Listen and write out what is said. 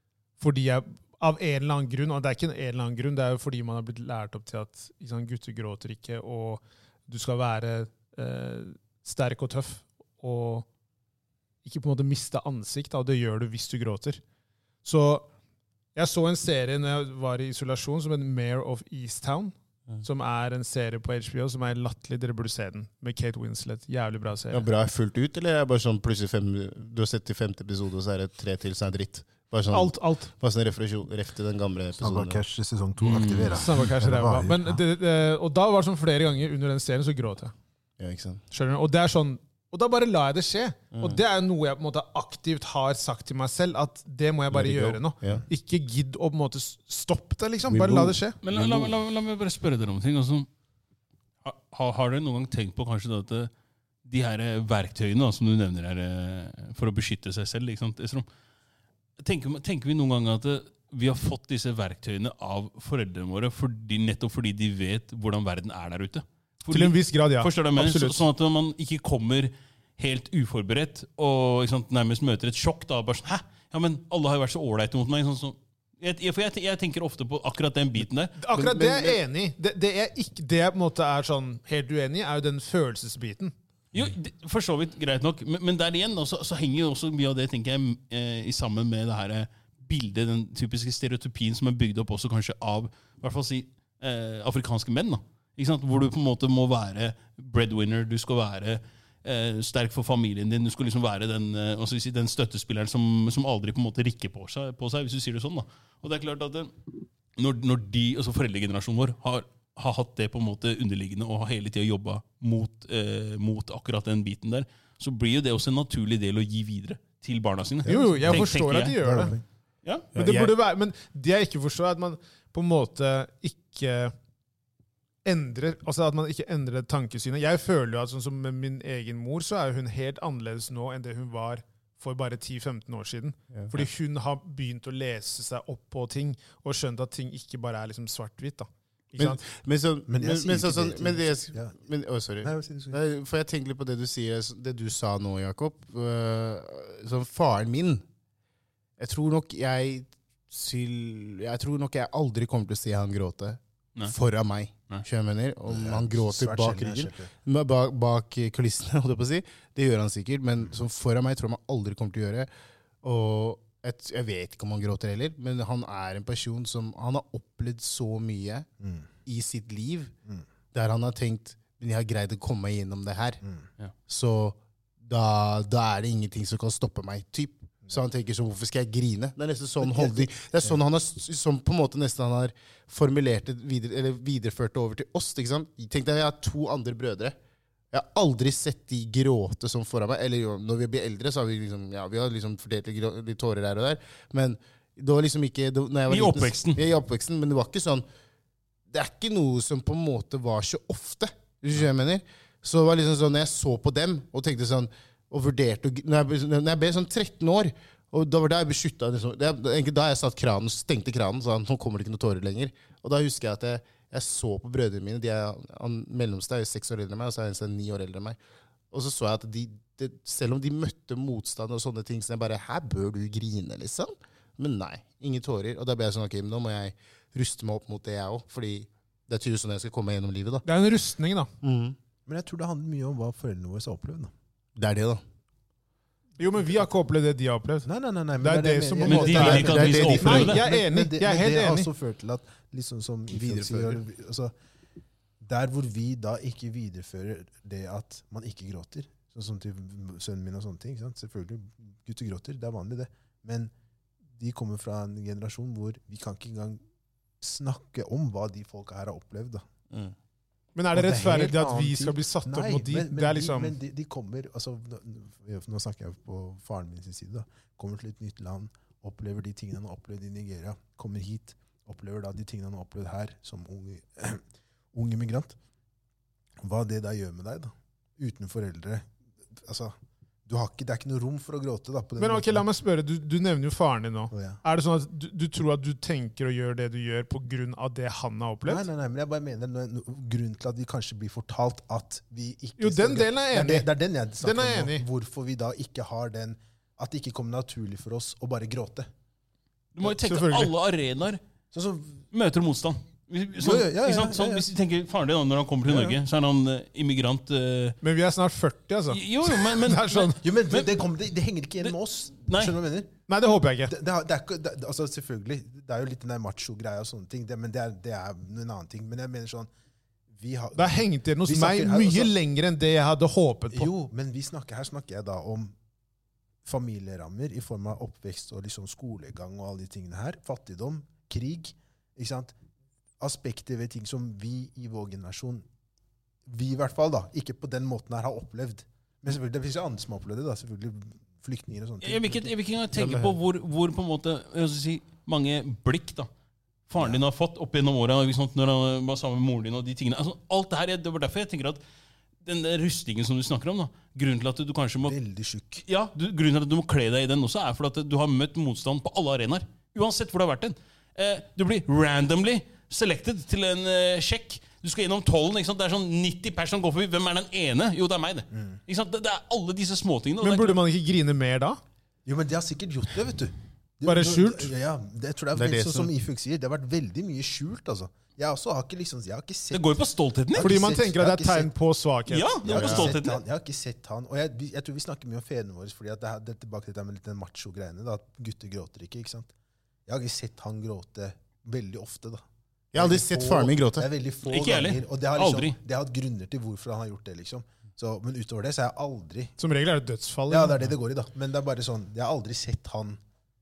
Fordi jeg av en eller annen grunn, og det er ikke en eller annen grunn, det er jo fordi man har blitt lært opp til at ikke sant, gutter gråter ikke, og du skal være eh, sterk og tøff, og ikke på en måte miste ansikt, da, og det gjør du hvis du gråter. Så jeg så en serie når jeg var i isolasjon som het Mayor of Easttown, som er en serie på HBO som er latterlig, dere burde se den, med Kate Winslet. Jævlig bra serie. Ja, bra fullt ut, eller er det bare sånn plutselig fem, du har sett til femte episode, og så er det tre til som er dritt? Bare sånn, Alt, alt. bare sånn refleksjon, ref til den gamle Sånn episoden. da. sesong to aktiverer. Samme hva som det var. Men det, det, og da var det sånn flere ganger under den serien så gråt jeg. Ja, ikke sant? Skjønner du? Og det er sånn og da bare lar jeg det skje. Og det er noe jeg på en måte aktivt har sagt til meg selv, at det må jeg bare it go. gjøre nå. Ja. Ikke gidd å på en måte s- stoppe det, liksom. We Bare la will. det skje. Men la, la, la, la meg bare spørre dere om en ting. Altså, har, har dere noen gang tenkt på kanskje det at eh, de her eh, verktøyene da, som du nevner her, eh, for å beskytte seg selv ikke sant, Esrom? tenker, tenker vi noen gang at eh, vi har fått disse verktøyene av foreldrene våre fordi, nettopp fordi de vet hvordan verden er der ute? Til en Fordi- viss grad, ja. Forstår du hva jeg mener? Så, Absolutt. sånn at man ikke kommer helt uforberedt og ikke sant, nærmest møter et sjokk. da, bare sånn, Hæ? Ja, men alle har jo vært så ålreite mot meg. Sånn, så, Jeg, jeg- for jeg, te- jeg tenker ofte på akkurat den biten der. Akkurat Men- det er jeg enig i. Det, det, jeg ikke, det jeg på en måte er sånn helt uenig i, er jo den følelsesbiten. Jo, det- for så vidt, greit nok. Men, men der igjen da, så, så henger jo også mye av det tenker jeg, eh, i sammen med det her eh, bildet, den typiske stereotypien som er bygd opp også kanskje av i hvert fall si, eh, afrikanske menn. da. Ikke sant? Hvor du på en måte må være breadwinner, du skal være eh, sterk for familien din, du skal liksom være den, eh, hva skal vi si, den støttespilleren som, som aldri på en måte rikker på seg, på seg, hvis du sier det sånn. da. Og det er klart at... Eh, når, når de, altså foreldregenerasjonen vår, har, har hatt det på en måte underliggende og har hele tida jobba mot, eh, mot akkurat den biten der, så blir jo det også en naturlig del å gi videre til barna sine. Jo, jo, jeg Tenk- forstår tenker at de jeg. gjør det. Ja. Men det, jeg- burde være, men det jeg ikke forstår, er at man på en måte ikke endrer altså at man ikke endrer tankesynet. Jeg føler jo at sånn som med min egen mor, så er hun helt annerledes nå enn det hun var for bare 10-15 år siden. Fordi hun har begynt å lese seg opp på ting og skjønt at ting ikke bare er liksom svart-hvitt. da. Ikke Men, sant? men, så, men, Men jeg men, sier så, ikke sånn, det til men det deg. Ja. men, å, sorry. Nei, si det, si det. Nei, for jeg tenker litt på det du sier, det du sa nå, Jakob. Øh, Som faren min Jeg tror nok jeg syl- Jeg tror nok jeg aldri kommer til å se han gråte Nei. foran meg. Nei. Skjønner du hva jeg mener? Om Ja, han gråter svært bak sjelden jeg ryggen. skjønner. Men Bak, bak kulissene, holdt jeg på å si. Det gjør han sikkert, men Mm. som foran meg tror jeg man aldri kommer til å gjøre. Og jeg, t- jeg vet ikke om han gråter heller, men han er en person som Han har opplevd så mye i sitt liv der han har tenkt Men jeg har greid å komme meg gjennom det her. Ja. Så da, da er det ingenting som kan stoppe meg. Typ. Så han tenker sånn Hvorfor skal jeg grine? Det er nesten sånn holdning. Det er sånn han har, s- sånn på en måte nesten han har formulert det videre, eller videreført det over til oss. Ikke sant? Tenk deg, jeg har to andre brødre. Jeg har aldri sett de gråte sånn foran meg. Eller jo, når vi blir eldre, så har vi liksom, ja, vi har liksom fordelt litt, grå- litt tårer her og der. Men det var liksom ikke det, når jeg var I liten, så- oppveksten. Ja, I oppveksten. Men det var ikke sånn det er ikke noe som på en måte var så ofte. Hvis du skjønner hva jeg mener. Så det var liksom sånn, jeg så på dem og tenkte sånn, og vurderte, og- når jeg, ble- når jeg ble sånn 13 år, og da var det jeg beskyttet, liksom, det, er egentlig da jeg satt kranen, stengte kranen, sa han, nå kommer det ikke noen tårer lenger. Og da husker jeg at jeg, jeg så på brødrene mine, de er, han mellomste er jo seks år eldre enn meg, og så er han eneste ni år eldre enn meg. Og så så jeg at de, det, selv om de møtte motstand og sånne ting, så jeg bare, her bør du grine, liksom. Men nei, ingen tårer. Og da ble jeg sånn, ok, men nå må jeg ruste meg opp mot det jeg òg, fordi det er tydeligvis sånn jeg skal komme meg gjennom livet, da. Det er en rustning, da. Men jeg tror det handler mye om hva foreldrene våre har opplevd. da. Det er det, da. Jo, men vi har ikke opplevd det de har opplevd. Nei, nei, nei, nei, men Det er det jeg som mener. på en måte Jeg- det er- er- ikke det at er vi det skal de- oppleve Nei, det. jeg er Men enig. det- Jeg er men helt Det altså- har enig. også ført til at liksom som Isak sier, altså, Der hvor vi da ikke viderefører det at man ikke gråter, sånn som til sønnen min og sånne ting ikke sant? Selvfølgelig, gutter gråter, det er vanlig, det. Men de kommer fra en generasjon hvor vi kan ikke engang snakke om hva de folka her har opplevd. da. Men er det Og er helt rettferdig at vi annen skal tid. bli satt opp Nei, mot de? Men, men, Det er liksom... de, men de, de kommer altså, nå, nå snakker jeg på faren min sin side. Da. Kommer til et nytt land, opplever de tingene han har opplevd i Nigeria. Kommer hit, opplever da de tingene han har opplevd her som ung, ung immigrant. Hva det da gjør med deg, da. Uten foreldre. Altså, du har ikke, det er ikke noe rom for å gråte. da. På den Men ok, måten. la meg spørre, du, du nevner jo faren din nå. Å, ja. Er det sånn at du, du tror at du tenker og gjør det du gjør pga. det han har Nei, opplevd? nei, nei, men jeg bare mener no, no, grunnen til at vi kanskje blir fortalt at vi ikke Jo, den skal- delen er jeg Det enig er, det, i. det er den jeg snakker Den er jeg om. nå. enig i. Hvorfor vi da ikke har den At det ikke kommer naturlig for oss å bare gråte. Du må jo tenke at Selvfølgelig. alle arenaer Sånn som møter motstand. Hvis- Sånn, Ja, ja, ja, ikke sant? ja, Sånn, ja. hvis vi tenker faren din da, Når han kommer til Norge, så er han eh, immigrant. eh, Men vi er snart 40, altså. jo, jo, men, men, Det er sånn. jo, men, det, det, kommer- det, det henger ikke igjen med oss. Nei. Skjønner du hva jeg mener? Nei, det håper jeg ikke. Det, det, har- det er ikke, det, altså selvfølgelig, det er jo litt den der macho-greia og sånne ting, det, men det er, det er en annen ting. Men jeg mener sånn vi har, Det har hengt igjen hos Vi meg snakker her mye også. lenger enn det jeg hadde håpet på. Jo, men vi snakker, her snakker jeg da om familierammer i form av oppvekst og liksom skolegang og alle de tingene her. Fattigdom, krig. ikke sant? Aspekter ved ting som vi i vår generasjon Vi i hvert fall, da. Ikke på den måten her har opplevd. Men selvfølgelig, det fins jo andre som har opplevd det. da, selvfølgelig Flyktninger og sånne ting. Jeg vil ikke, jeg vil ikke engang tenke på hvor, hvor på en måte, jeg skal si, mange blikk da, faren din har fått opp gjennom åra ikke sant, når han var sammen med moren din. og de tingene. Altså, alt det her, Det var derfor jeg tenker at den der rustningen som du snakker om, da, grunnen til at du kanskje må Veldig tjukk. ja, du, grunnen til at du må kle deg i den også, er fordi at du har møtt motstand på alle arenaer. Uansett hvor du har vært den. Eh, du blir randomly selected til en eh, sjekk. Du skal gjennom tollen. ikke sant? Det er sånn 90 pers som går forbi. Hvem er den ene? Jo, det er meg, det. Ikke sant? Det, det er alle disse småtingene. og Men det er burde man ikke grine mer da? Jo, men de har sikkert gjort det, vet du. Bare skjult? Ja, det tror jeg Det er det sånn som- som Ifuk sier. Det har vært veldig mye skjult, altså. Jeg også har ikke liksom, jeg har ikke sett Det går jo på stoltheten din. Fordi man sett- tenker jeg at har det er ikke tegn på svakhet. Jeg Ja, det går har, på ikke sett stoltheten han, din. jeg har ikke sett han. Og jeg, vi- jeg tror vi snakker mye om fedrene våre. fordi at det, her- det er tilbake til det med litt den macho-greiene. da, At gutter gråter ikke. ikke sant? Jeg har ikke sett han gråte veldig ofte. da. Jeg har aldri Veldig sett få- faren min gråte. Det er veldig få Ikke jeg heller. ganger. Og det har liksom, Aldri. Det har hatt grunner til hvorfor han har gjort det. liksom. Så, men utover det så har jeg aldri Som regel er det dødsfall. Ja, det er det det går i, da. Men det er bare sånn, jeg har aldri sett han